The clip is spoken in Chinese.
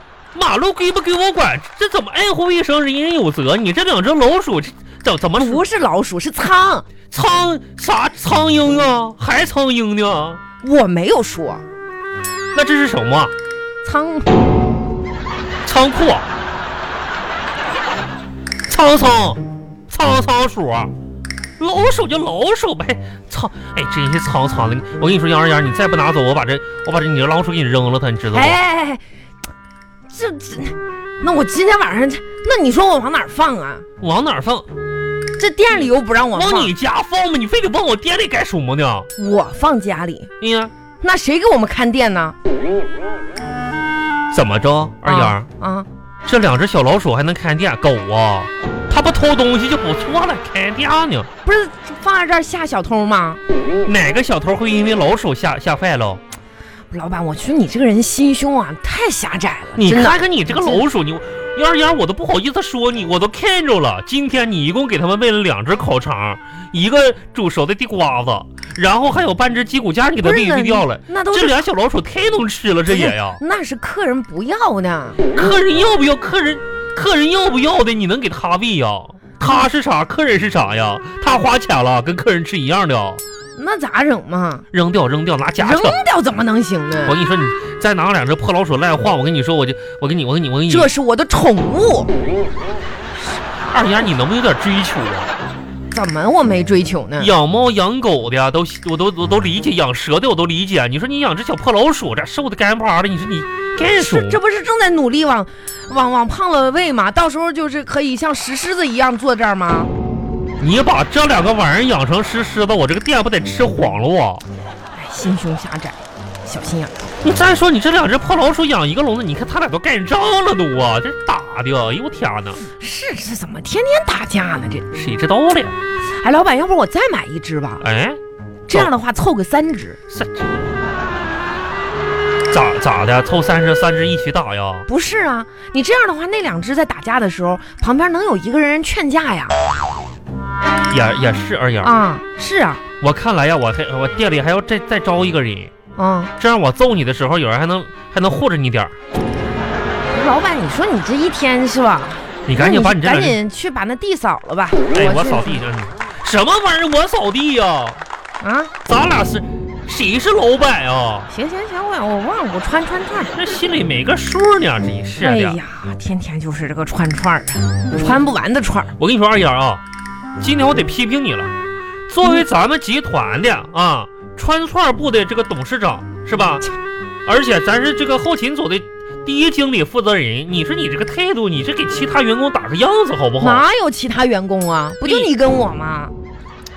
马路归不归我管？这怎么爱护卫生，人人有责？你这两只老鼠，这怎怎么不是老鼠，是苍，苍啥苍蝇啊？还苍蝇呢？我没有说那这是什么？苍，仓库？啊苍苍，苍苍鼠，啊老鼠就老鼠呗。苍，哎，真是苍苍的。我跟你说，杨二丫，你再不拿走，我把这我把这你这老鼠给你扔了它，你知道哎不？哎哎哎，这这，那我今天晚上，那你说我往哪儿放啊？往哪儿放？这店里又不让我放，往你家放吗？你非得往我店里干什么呢？我放家里，哎呀，那谁给我们看店呢？怎么着，二丫？啊啊，这两只小老鼠还能看店？狗啊，它不偷东西就不错了，看店呢？不是放在这儿吓小偷吗？哪个小偷会因为老鼠吓吓坏了？老板，我觉得你这个人心胸啊太狭窄了，你真的看看你这个老鼠，你幺二幺我都不好意思说你，我都看着了。今天你一共给他们喂了两只烤肠，一个煮熟的地瓜子，然后还有半只鸡骨架，你给它不喂是喂掉了。那都这是俩小老鼠太能吃了，这也呀，那是客人不要的，客人要不要？客人，客人要不要的？你能给他喂呀？他是啥？客人是啥呀？他花钱了，跟客人吃一样的，那咋整嘛？扔掉，扔掉，拿夹扔去。掉怎么能行我呢？跟你说，你再拿两只破老鼠赖话，我跟你说，我就，我跟你，我跟你，我跟你，这是我的宠物，二丫，你能不能有点追求啊？怎么我没追求呢？养猫养狗的呀，都我都我都理解，养蛇的我都理解。你说你养只小破老鼠，这瘦的干巴的，你说你干什是么？这不是正在努力往往往胖了喂吗？到时候就是可以像石狮子一样坐这儿吗？你把这两个玩意儿养成石狮子，我这个店不得吃黄了啊！哎，心胸狭窄，小心眼儿。你再说你这两只破老鼠养一个笼子，你看他俩都干仗了都啊，这打的，哎呦我天哪，是这怎么天天打架呢？这谁知道嘞？哎，老板，要不我再买一只吧？哎，这样的话凑个三只，是咋咋的？凑三十三只一起打呀？不是啊？你这样的话，那两只在打架的时候，旁边能有一个人劝架呀？也也是二丫，啊，是啊，我看来呀，我还我店里还要再再招一个人。啊，这样我揍你的时候，有人还能还能护着你点儿。老板，你说你这一天是吧？你赶紧把你这赶两天，紧去把那地扫了吧。哎，我我去扫地去。什么玩意儿？我扫地呀、啊！咱俩是谁是老板啊？行行行，我我忘了，我穿穿串儿。这心里没个数呢，真是啊哎的。呀，天天就是这个串串儿啊，嗯穿不完的串儿。我跟你说，二丫啊，今天我得批评你了。作为咱们集团的啊川串部的这个董事长是吧？而且咱是这个后勤组的第一经理负责人，你说你这个态度，你是给其他员工打个样子好不好？哪有其他员工啊？不就你你跟我吗？